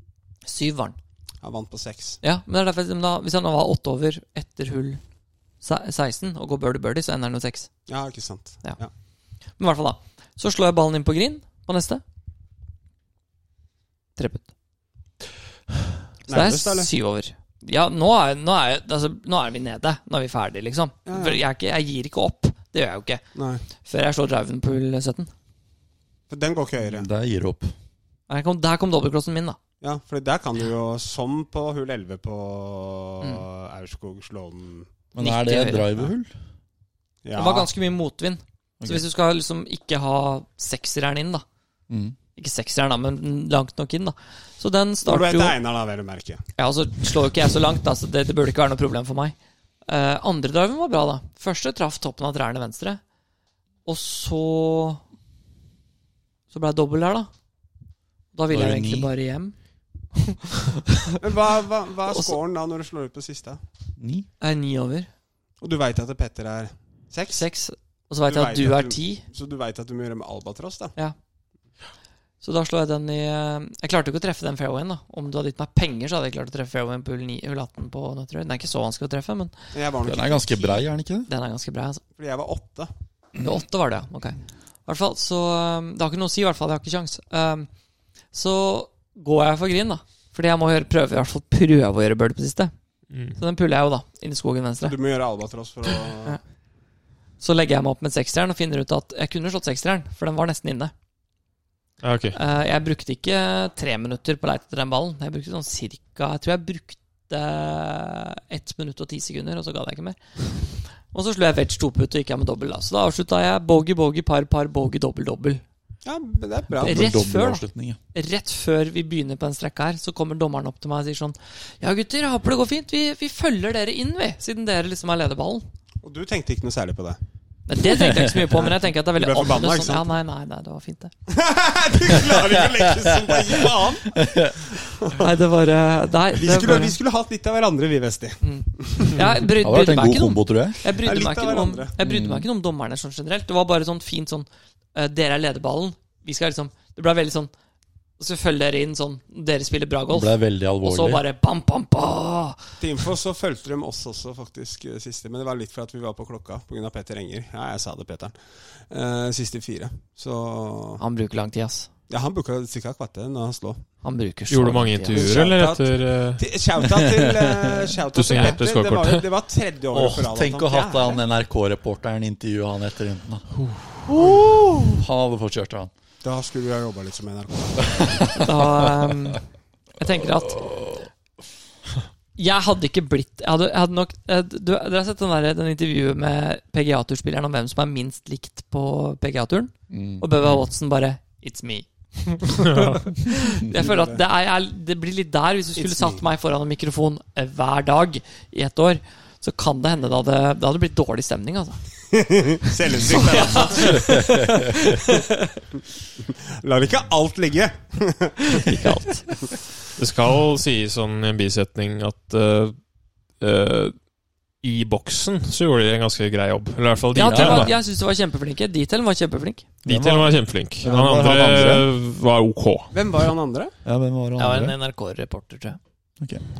Syv var han. Han vant på seks. Ja, men det er derfor, men da, Hvis han var åtte over etter hull se- 16 og går birdie-birdie, så ender han jo seks. Ja, ikke sant. Men i hvert fall, da. Så slår jeg ballen inn på green på neste. Tre putt. Så det Nærmest, er eller? syv over. Ja, nå er, nå, er, altså, nå er vi nede. Nå er vi ferdig, liksom. Ja, ja. For jeg, er ikke, jeg gir ikke opp. Det gjør jeg jo ikke. Nei. Før jeg slår driven på hull 17. For den går ikke høyere. Der gir du opp. Der kom, der kom dobbeltcrossen min, da. Ja, for der kan du jo, som på hull 11 på Mm. Aurskog, slå den Men er det 90 høyre. drivehull? Ja. Det var ganske mye motvind. Ok. Så hvis du skal liksom ikke ha sekseren inn, da Mm. Ikke sekseren, da, men langt nok inn, da. Så den Når du starter jo heter Einar, da, vel å merke. Ja, og så slår jo ikke jeg så langt, da, så det, det burde ikke være noe problem for meg. Eh, andre driven var bra, da. Første traff toppen av trærne venstre. Og så Så ble jeg dobbel her, da. Da ville Da jeg er det egentlig ni. bare hjem. Men hva, hva, hva er Også- scoren da når du slår ut på siste? Ni? Jeg er Eh, ni over. Og du veit at Petter er seks, Seks. Og så veit Du jeg at vet du at du- er ti. så du veit at du må gjøre med albatross, da. Så da slår jeg den i eh, Jeg klarte jo ikke å treffe den fairwayen, da. Om du hadde gitt meg penger, så hadde jeg klart å treffe fairwayen på hull ni- hull 18 på Nøtterøy. Den er ikke så vanskelig å treffe, men Men Jeg var nok Den er ganske brei, er den ikke det? den er ganske brei, altså. Fordi jeg var åtte. Det var åtte var det, ja. Ok. I hvert fall, så um, Det har ikke noe å si, i hvert fall. Jeg har ikke kjangs. Um, så går jeg for green, da. Fordi jeg må gjøre, prøve, i hvert fall prøve å gjøre birdie på siste. Mm. Så den puller jeg jo, da. Inn i skogen venstre. Du må gjøre albatross for å Ja. Så legger jeg meg opp med seksteren og finner ut at jeg kunne slått seksteren, for den var nesten inne. Ja, ok. Eh, jeg brukte ikke tre minutter på å leite etter den ballen. Jeg brukte sånn cirka Jeg tror jeg brukte ett minutt og ti sekunder, og så gadd jeg ikke mer. Og så slo jeg wedge toputt og gikk av med dobbel, da. Så da avslutta jeg bogey, bogey, par, par, bogey, dobbel, dobbel. Ja, men det er bra. Rett Dobbel før, da. avslutning, ja. rett før vi begynner på den strekka her, så kommer dommeren opp til meg og sier sånn Ja, gutter, jeg håper det går fint. Vi, vi følger dere inn, vi. Siden dere liksom er lederballen. Og du tenkte ikke noe særlig på det. Men det tenkte jeg ikke så mye på, men jeg tenker at det er Du veldig ble forbanna, annerledes. ikke Sånn, ja, sant? nei, nei, nei, det var fint, det. du klarer ikke å leke som deg faen! Nei, det var eh, Nei, Vi det skulle, var vi skulle hatt litt av hverandre, vi, Vesti. Jeg Det brydde, hadde vært brydde meg ikke en god noe om kombo, tror jeg. Jeg Ja, brydde, litt av meg ikke noe om, hverandre. jeg brydde meg ikke noe om dommerne sånn generelt. Det var bare sånn fint sånn eh, Dere er lederballen. Vi skal liksom Det ble veldig sånn Så følger dere inn sånn Dere spiller bra Det golf. ble veldig Og så alvorlig. bare bam, bam, bam. Til info så fulgte de oss også, faktisk, eh, siste. Men det var litt for at vi var på klokka pga. Petter Enger. Ja, jeg sa det, Petteren. Eh, siste fire. Så Han bruker lang tid, ass. Ja, han booka ca. et kvarter når han slår. Han bruker så Gjorde du mange lang tid, ass. intervjuer, eller Shout out. etter eh, Til- Shout-out til, eh, shout-out Du til signerte Petter. Det var, scorekortet. det var tredje året Åh, på rad at tenk han å ha hatt fjerner. han NRK-reporteren intervjue han etter runden, da. Han hadde fått kjørt han. Da skulle jeg jobba litt som NRK. Da ehm, Jeg tenker at jeg hadde ikke blitt jeg hadde, jeg hadde nok, eh, du, Dere har sett den, der, den intervjuet med PGA-turspilleren om hvem som er minst likt på PGA-turen? Mm. Og Bubba Watson bare It's me. jeg føler at det, er, jeg er- det blir litt der. Hvis du skulle It's satt me. meg foran en mikrofon eh, hver dag i ett år, så kan det hende det hadde, det hadde blitt dårlig stemning. Altså. Selvinnsikt. er det. Lar ikke alt ligge. Ikke alt. Det skal sies sånn i en bisetning at eh, eh, i boksen så gjorde de en ganske grei jobb. Eller i hvert fall Ja, det Detail. var, da. jeg syns de var kjempeflinke. Detailen var kjempeflink. Detail var kjempeflink. Ja, Han hvem var han andre var ok. Hvem var han andre? Ja, hvem var Jeg var en NRK-reporter, tror jeg. Ok,